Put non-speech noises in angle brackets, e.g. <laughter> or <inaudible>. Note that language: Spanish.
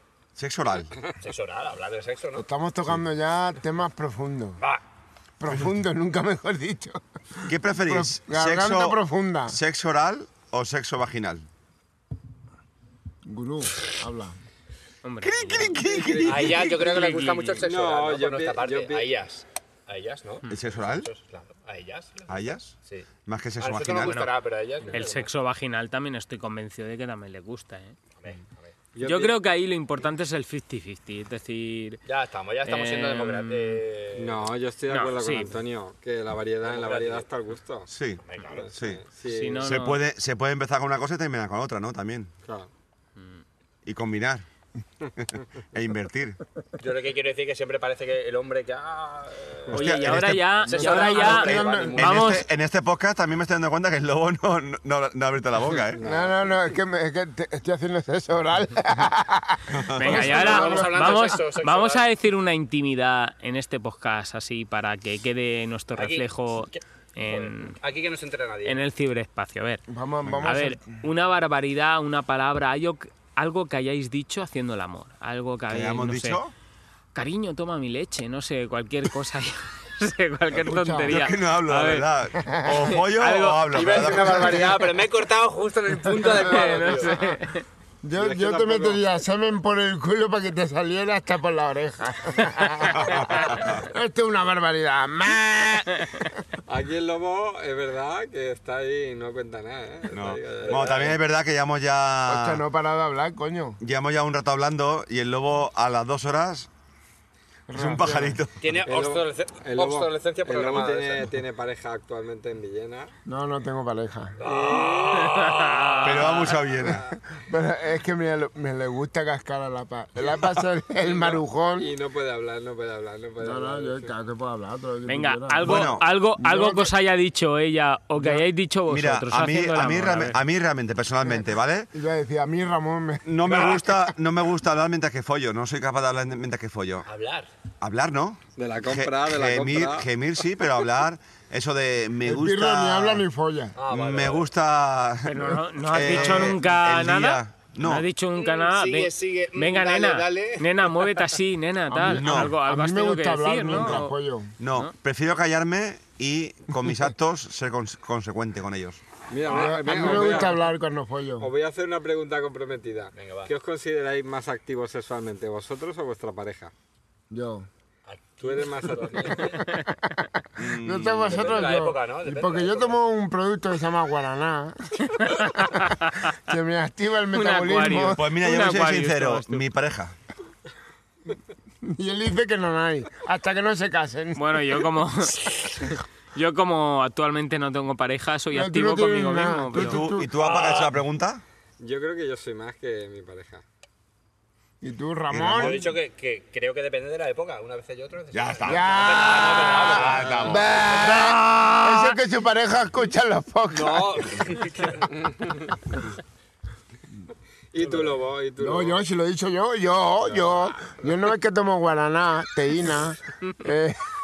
Sexo oral. Sexo oral, hablar de sexo, ¿no? Estamos tocando ya temas profundos. Va. <laughs> Profundos, nunca mejor dicho. ¿Qué preferís? Pro- garganta profunda. ¿Sexo oral o sexo vaginal? Gurú, habla. hombre, A ellas yo creo que les gusta mucho el sexo No, oral, ¿no? yo Por nuestra pi- parte. yo pi- A ellas. A ellas, ¿no? ¿El sexo oral? Claro, a ellas. Ah, Ah, ¿A ellas? Sí. Más que A sexo nosotros nos vaginal. gustará, pero a ellas... el sexo vaginal también estoy convencido de que también le gusta, ¿eh? Yo, pi- creo que ahí lo importante es el 50-50, es decir, Ya estamos, ya estamos siendo eh, Eh, democráticos. No, yo estoy de No, acuerdo sí. con Antonio, que la variedad, en la variedad está el gusto. Sí. Sí. Sí, si no, Se, no- Puede, se puede empezar con una cosa y terminar con otra, ¿no? También. claro. <laughs> Y combinar. e invertir. Yo lo que quiero decir es que siempre parece que el hombre que... ah, eh, Oye, Hostia, y en ahora este- ya, se y está ahora ya, dando eh, ánimo. En vamos, este, en este podcast también me estoy dando cuenta que el lobo no, no, no, no ha abierto la <laughs> boca, ¿eh? No, no, no, es que, me- es que te- estoy haciendo sexo oral. <laughs> venga, y Vamos ahora hablando de vamos, sexo, sexo vamos a oral. decir una intimidad en este podcast así para que quede nuestro Aquí. reflejo Que- en, Aquí que no se entera nadie. en el ciberespacio. A ver, Vamos, vamos. a ver, una barbaridad, una palabra, algo, que- algo que hayáis dicho haciendo el amor, algo que ¿Que hayáis, ya hemos no sé, dicho? cariño, toma mi leche, no sé, cualquier cosa, <laughs> no sé, cualquier Yo tontería. es que no hablo, A la ver, verdad. O <laughs> pollo Algo- o hablo. Iba a pero decir la- una barbaridad, pero me he cortado justo en el <laughs> punto de no sé. Yo, es que yo te tampoco- metería semen por el culo para que te saliera hasta por la oreja. <laughs> Esto es una barbaridad. Ah. ¡Más! Aquí el lobo es verdad que está ahí y no cuenta nada, ¿eh? Está No. ahí, eh, Bueno, también es verdad que llevamos ya. Hostia, no he parado de hablar, coño. Llevamos ya un rato hablando y el lobo a las dos horas es un pajarito. Tiene el lobo- obsolesc- el lobo- obsolescencia el lobo programada. tiene, esa. tiene pareja actualmente en Villena. No, no tengo pareja. Pero va mucho a Viena. Pero es que me, me le gusta cascar a la paz. La paz es el marujón. Y no puede hablar, no puede hablar, no puede No, hablar. no, yo claro que puedo hablar. todo lo que Venga, tú quieras. algo, Bueno, algo, algo yo- que os haya dicho ella o que hayáis dicho Mira, vosotros. a mí, haciendo el a, mí, amor, realme- ver. a mí realmente, personalmente, ¿vale? Y Yo decía, a mí Ramón me... No me gusta, no me gusta hablar mientras que follo, no soy capaz de hablar mientras que follo. Hablar. Hablar, ¿no? De la compra, Ge- de la gemir, compra. Gemir sí, pero hablar, eso de me El gusta. pirro ni habla ni folla. Ah, vale, me vale. gusta. <laughs> Pero <laughs> no, no has eh, dicho nunca el día. nada. No. No. has dicho nunca Mm, nada. sigue, Ven- sigue. Mm, Venga, dale, nena. dale. Nena, muévete así, nena, tal. no. Algo, algo a has mí me tenido gusta que hablar decir, mientras ¿no? follo. No, prefiero callarme y con mis actos ser cons- consecuente con ellos. Mira, A, Ah, mira, Ah, a mí mira, me os voy a- gusta hablar cuando Os follo. voy a hacer una pregunta comprometida. Venga, va. ¿Qué os consideráis más activos sexualmente, vosotros o vuestra pareja? Yo. Ah, Tú eres <laughs> más activo. No sé vosotros, de la yo. época, ¿no? Depende Y porque de la yo época. tomo un producto que se llama <laughs> guaraná. que me activa el metabolismo. acuario. Pues mira, Un yo voy a ser Aquarius sincero, tomas tú. mi pareja. Y él dice que no hay. Hasta que no se casen. Bueno, <laughs> yo como. Yo como actualmente no tengo pareja, soy No, tú activo no tienes conmigo nada. mismo. Tú- pero- ¿Tú, ¿Y tú apagas la pregunta? Yo creo que yo soy más que mi pareja. ¿Y tú, Yo he Ramón? dicho que, que creo que depende de la época, una vez y otra. Ya está. ¡Ya! estamos. ¡Bah! Eso que su pareja escucha los podcasts. No, Oh. Y tú, Lobo, y tú, No, Lobo. yo, si lo he dicho yo, yo, yo. Yo no es que tomo guaraná, <laughs> teína, eh,